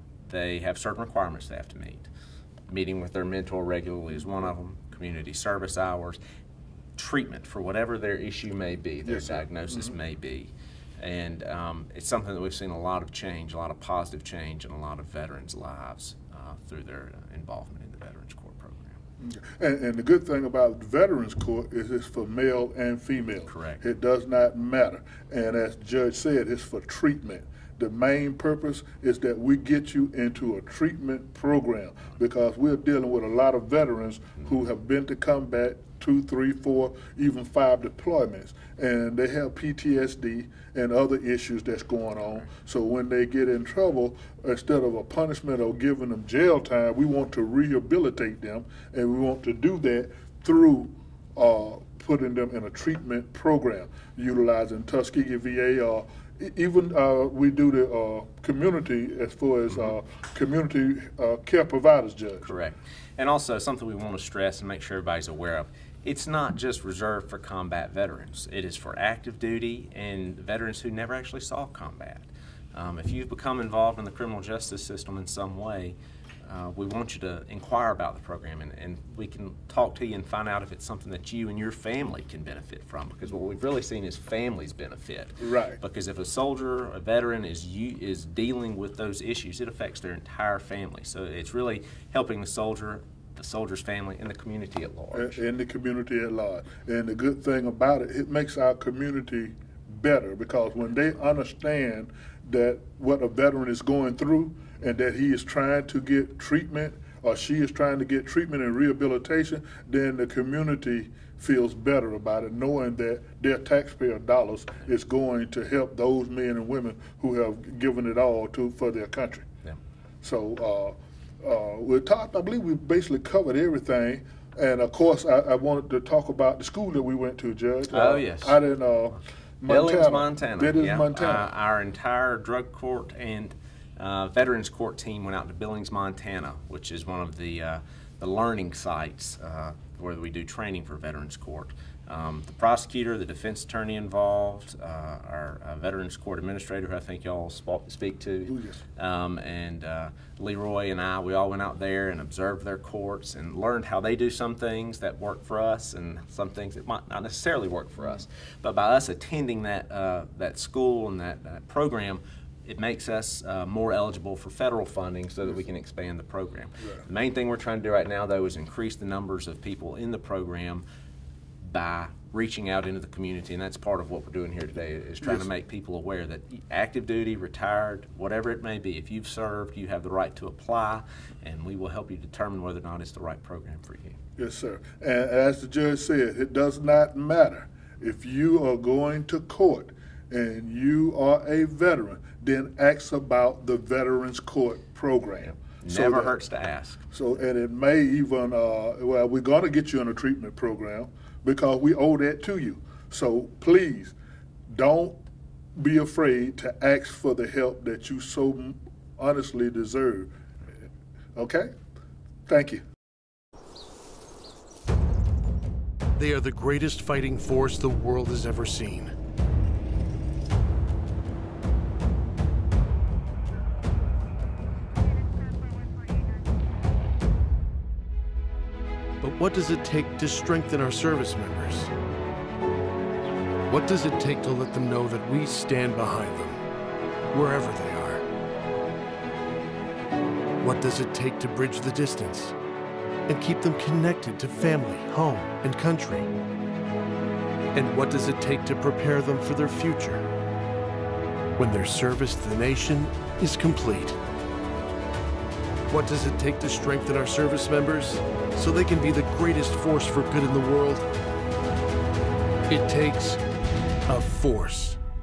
they have certain requirements they have to meet meeting with their mentor regularly is one of them, community service hours, treatment for whatever their issue may be, their Yes, diagnosis Mm-hmm. may be. And um, it's something that we've seen a lot of change, a lot of positive change in a lot of veterans' lives uh, through their involvement in the Veterans Court program. And, and the good thing about the Veterans Court is it's for male and female. Correct. It does not matter. And as Judge said, it's for treatment. The main purpose is that we get you into a treatment program because we're dealing with a lot of veterans who have been to combat two, three, four, even five deployments, and they have PTSD and other issues that's going on. So when they get in trouble, instead of a punishment or giving them jail time, we want to rehabilitate them, and we want to do that through uh, putting them in a treatment program, utilizing Tuskegee VA or even uh, we do the uh, community as far as uh, community uh, care providers, Judge. Correct. And also, something we want to stress and make sure everybody's aware of it's not just reserved for combat veterans, it is for active duty and veterans who never actually saw combat. Um, if you've become involved in the criminal justice system in some way, uh, we want you to inquire about the program and, and we can talk to you and find out if it's something that you and your family can benefit from because what we've really seen is families benefit. Right. Because if a soldier, a veteran is you, is dealing with those issues, it affects their entire family. So it's really helping the soldier, the soldier's family, and the community at large. in the community at large. And the good thing about it, it makes our community better because when they understand that what a veteran is going through and that he is trying to get treatment or she is trying to get treatment and rehabilitation, then the community feels better about it, knowing that their taxpayer dollars is going to help those men and women who have given it all to for their country. Yeah. So uh, uh, we talked. I believe we basically covered everything. And of course, I, I wanted to talk about the school that we went to, Judge. Oh, Uh, yes. Out in uh, Montana. Billings, Montana. Billings, yeah. Montana. Uh, our entire drug court and uh, veterans court team went out to Billings, Montana, which is one of the uh, the learning sites uh, where we do training for veterans court. Um, the prosecutor, the defense attorney involved, uh, our uh, veterans court administrator, who I think y'all speak to, um, and uh, Leroy and I, we all went out there and observed their courts and learned how they do some things that work for us and some things that might not necessarily work for us. But by us attending that uh, that school and that, that program, it makes us uh, more eligible for federal funding so that we can expand the program. Right. The main thing we're trying to do right now, though, is increase the numbers of people in the program by reaching out into the community, and that's part of what we're doing here today, is trying Yes. to make people aware that active duty, retired, whatever it may be, if you've served, you have the right to apply, and we will help you determine whether or not it's the right program for you. Yes, sir. And as the judge said, it does not matter if you are going to court and you are a veteran. Then ask about the Veterans Court program. So Never that- hurts to ask. So, and it may even, uh, well, we're going to get you in a treatment program because we owe that to you. So please don't be afraid to ask for the help that you so honestly deserve. Okay? Thank you. They are the greatest fighting force the world has ever seen. But what does it take to strengthen our service members? What does it take to let them know that we stand behind them, wherever they are? What does it take to bridge the distance? and keep them connected to family, home, and country? And what does it take to prepare them for their future when their service to the nation is complete? What does it take to strengthen our service members so they can be the greatest force for good in the world? It takes a force.